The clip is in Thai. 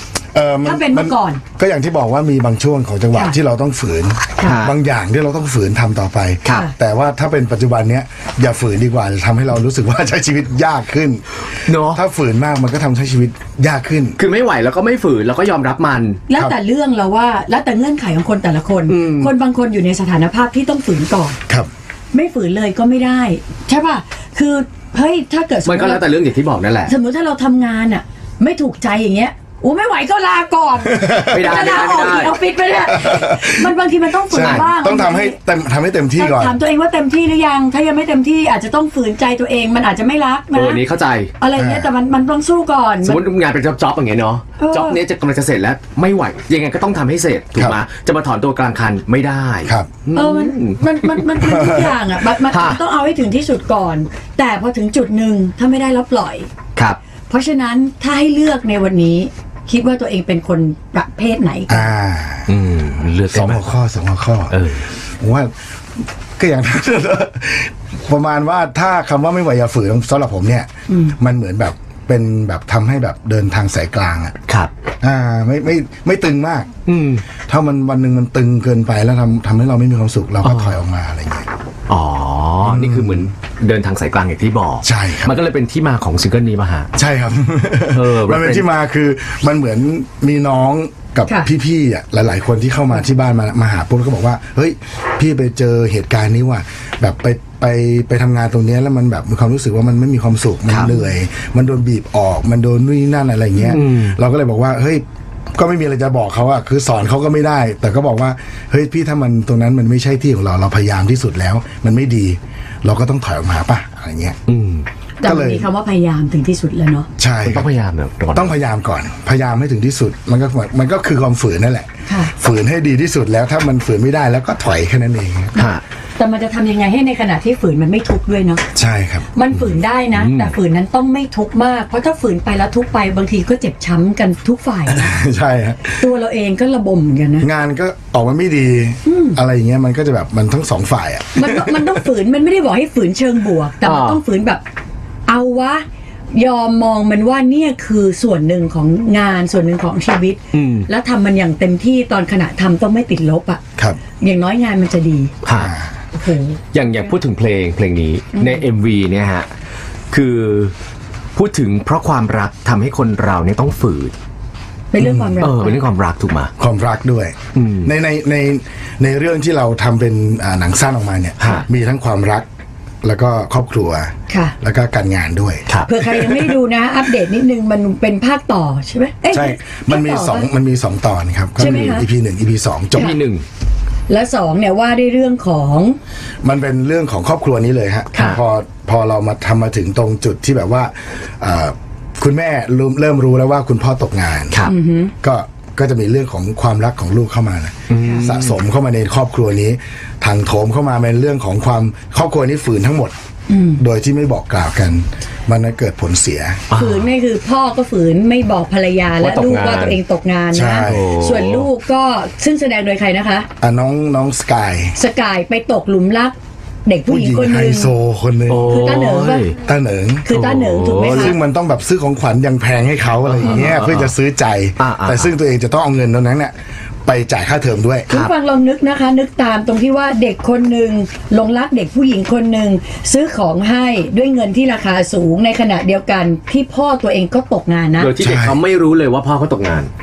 เออมั ถ้าเป็นเมื่อก่อน ก็อย่างที่บอกว่ามีบางช่วงของจังหวะ ค่ะ ที่เราต้องฝืน ค่ะ บางอย่างที่เราต้องฝืนทำต่อไป ค่ะ แต่ว่าถ้าเป็นปัจจุบันเนี้ยอย่าฝืนดีกว่าจะทำให้เรารู้สึกว่าใช้ชีวิตยากขึ้น เนาะ ถ้าฝืนมากมันก็ทำให้ชีวิตยากขึ้น คือไม่ไหวแล้วก็ไม่ฝืนแล้วก็ยอมรับมัน แล้วแต่เรื่องเราว่า แล้วแต่เงื่อนไขของคนแต่ละคน คนบางคนอยู่ในสถานภาพที่ต้องฝืนก่อน ครับ ไม่ฝืนเลยก็ไม่ได้ ใช่ป่ะ คือเฮ้ยถ้าเกิดสม มัน ม ก็ ติ แล้วแต่เรื่องอย่างที่บอกนั่นแหละ สมมติถ้าเราทำงานอ่ะ ไม่ถูกใจอย่างเงี้ยโอ้ไม่ไหวก็ลาก่อน ไม่ได้ จะ ไม่ได้ ลาออก ไม่ได้ จากออฟฟิศไปเนี่ยมันบางทีมันต้องฝืน ใช่ บ้าง ต้องทำให้เต็มทำให้เต็มที่ก่อน ถามตัวเองว่าเต็มที่หรือยัง ถ้ายังไม่เต็มที่อาจจะต้องฝืนใจตัวเองมันอาจจะไม่รัก เอ นะ อนี้เข้าใจ อะไรเงี้ยแต่มันมันต้องสู้ก่อน สมมติงานเป็นจ็อบๆอย่างเงี้ยเนาะ เออ จ็อบเนี้ยจะกำลังจะเสร็จแล้วไม่ไหว ยังไงก็ต้องทำให้เสร็จถูกไหม ครับ จะมาถอนตัวกลางคันไม่ได้ ครับ เออมันมันมันมันมันทุกอย่างอ่ะมันมัน ค่ะ ต้องเอาให้ถึงที่สุดก่อน แต่พอถึงจุดหนึ่งถ้าไม่ได้แล้วปล่อย ครับ เพราะฉะนั้นถ้าให้เลือกในวันนี้ คิดว่าตัวเองเป็นคนประเภทไหน อ่า อืมเลือก ส ได้ อง ไหม หัวข้อสองหัวข้อ เออ ผมว่า ก็อย่างนั้น ประมาณว่าถ้าคำว่าไม่ไหวอย่าฝืนสำหรับผมเนี่ย มันเหมือนแบบเป็นแบบทำให้แบบเดินทางสายกลางอ่ะ ครับ อ่า ไม่ไม่ไม่ตึงมาก อืม ถ้ามันวันหนึ่งมันตึงเกินไปแล้วทำทำให้เราไม่มีความสุขเราก็ถอยออกมาอะไรอย่างเงี้ย อ๋ออนี่คือเหมือนเดินทางสายกลางอย่างที่บอก ใช่ครับ มันก็เลยเป็นที่มาของซิงเกิลนี้มาฮะ ใช่ครับ เออ มันเป็นที่มาคือมันเหมือนมีน้องกับ ค่ะ พี่ๆอ่ะหลาย ๆ คนที่เข้ามาที่บ้านมามาหาปุ๊บแล้วก็บอกว่า เฮ้ย พี่ไปเจอเหตุการณ์นี้ว่ะแบบไปไปไปทำงานตรงเนี้ยแล้วมันแบบมีความรู้สึกว่ามันไม่มีความสุขมัน ครับ เหนื่อย มันโดนบีบออก มันโดนนู่นนนั่นอะไรเงี้ย เราก็เลยบอกว่าเฮ้ยก็ไม่มีอะไรจะบอกเขาอะคือสอนเขาก็ไม่ได้ แต่ก็บอกว่าเฮ้ยพี่ถ้ามันตรงนั้นมันไม่ใช่ที่ของเราเราพยายามที่สุดแล้ว มันไม่ดี เราก็ต้องถอยออกมาป่ะอะไรเงี้ย แต่ ก็ มั เล น ย มีคำว่าพยายามถึงที่สุดแล้วเนาะ ใช่ คุณ ค ต้ รั อบ งพยายามเนี่ยก่อน ต้องพยายามก่อน พยายามให้ถึงที่สุด มันก็มันก็คือความฝืนนั่นแหละ ค่ะ ฝืนให้ดีที่สุดแล้วถ้ามันฝืนไม่ได้แล้วก็ถอยแค่นั้นเอง ฮะ แต่มันจะทำยังไงให้ในขณะที่ฝืนมันไม่ทุกข์ด้วยเนาะ ใช่ครับ มันฝืนได้นะ แต่ฝืนนั้นต้องไม่ทุกข์มาก เพราะถ้าฝืนไปแล้วทุกข์ไปบางทีก็เจ็บช้ำกันทุกฝ่าย นะ ใช่ฮะ ตัวเราเองก็ระบมเหมือนกันนะ งานก็ออกมาไม่ดี อะไรอย่างเงี้ยมันก็จะแบบมันทั้งสองฝ่ายอ่ะ มันก็มันต้องฝืนมันไม่ได้บอกให้ฝืนเชิงบวก แต่มัน อ่า ต้องฝืนแบบ เอาวะ ยอมมองมันว่าเนี่ยคือส่วนหนึ่งของงานส่วนหนึ่งของชีวิต แล้วทำมันอย่างเต็มที่ตอนขณะทำต้องไม่ติดลบอะ ครับ อย่างน้อยงานมันจะดี ฮะ โอ้โห อย่างอย่างพูดถึงเพลงเพลงนี้ใน MV เนี่ยฮะ คือพูดถึงเพราะความรักทำให้คนเราเนี่ยต้องฝืน เป็นเรื่องความรั เอก อเป็นเรื่องความรักถูกไหม ความรักด้วย ในในในในเรื่องที่เราทำเป็นอ่าหนังสั้นออกมาเนี่ย ฮะ มีทั้งความรัก แล้วก็ครอบครัว ค่ะ แล้วก็การงานด้วย ครับ เผื่อใครยังไม่ได้ดูนะ อัปเดตนิดนึงมันเป็นภาคต่อใช่ไหมเอ๊ะ ใช่ มันมี ภาค ส ต่ อง ปะ มันมีสองตอนครับ ก็ ใช่ไหม มี คะ EP หนึ่ง EP สองจบ ที่หนึ่ง และสองเนี่ยว่าด้วยเรื่องของ มันเป็นเรื่องของครอบครัวนี้เลยฮะ ค่ะ พอพอเรามาทำมาถึงตรงจุดที่แบบว่าเอ่อคุณแม่รู้เริ่มรู้แล้วว่าคุณพ่อตกงาน ครับอือฮึ ก็ก็จะมีเรื่องของความรักของลูกเข้ามานะสะสมเข้ามาในครอบครัวนี้ทางโถมเข้ามาเป็นเรื่องของความครอบครัวนี้ฝืนทั้งหมด โดยที่ไม่บอกกล่าวกัน มันเกิดผลเสีย ฝืนนี่คือพ่อก็ฝืนไม่บอกภรรยาและ ว่าตก ลูก งาน ว่าตัวเองตกงาน ใช่ นะ ส่วนลูกก็ซึ่งแสดงโดยใครนะคะ อ่ะน้องน้องสกาย สกายไปตกหลุมรัก เด็กผู้หญิงคนห ไฮ นึ่ง โซคนหนึ่ง คือต้าเหนิงปะ โอ้ย ตาเหนิง คือต้าเหนิงถูกไหมคะ ซึ่งมันต้องแบบซื้อของขวัญอยังแพงให้เขาอะไรอย่างเงี้ยเพื่อจะซื้อใจ อ่าๆ แต่ซึ่งตัวเองจะต้องเอาเงินตรงนั้นเนี่ยไปจ่ายค่าเทอมด้วย คุณฟังลองนึกนะคะ นึกตามตรงที่ว่าเด็กคนหนึ่งหลงรักเด็กผู้หญิงคนหนึ่งซื้อของให้ด้วยเงินที่ราคาสูงในขณะเดียวกันที่พ่อตัวเองก็ตกงานนะ โดยที่เด็ก ใช่ เขาไม่รู้เลยว่าพ่อเขาตกงาน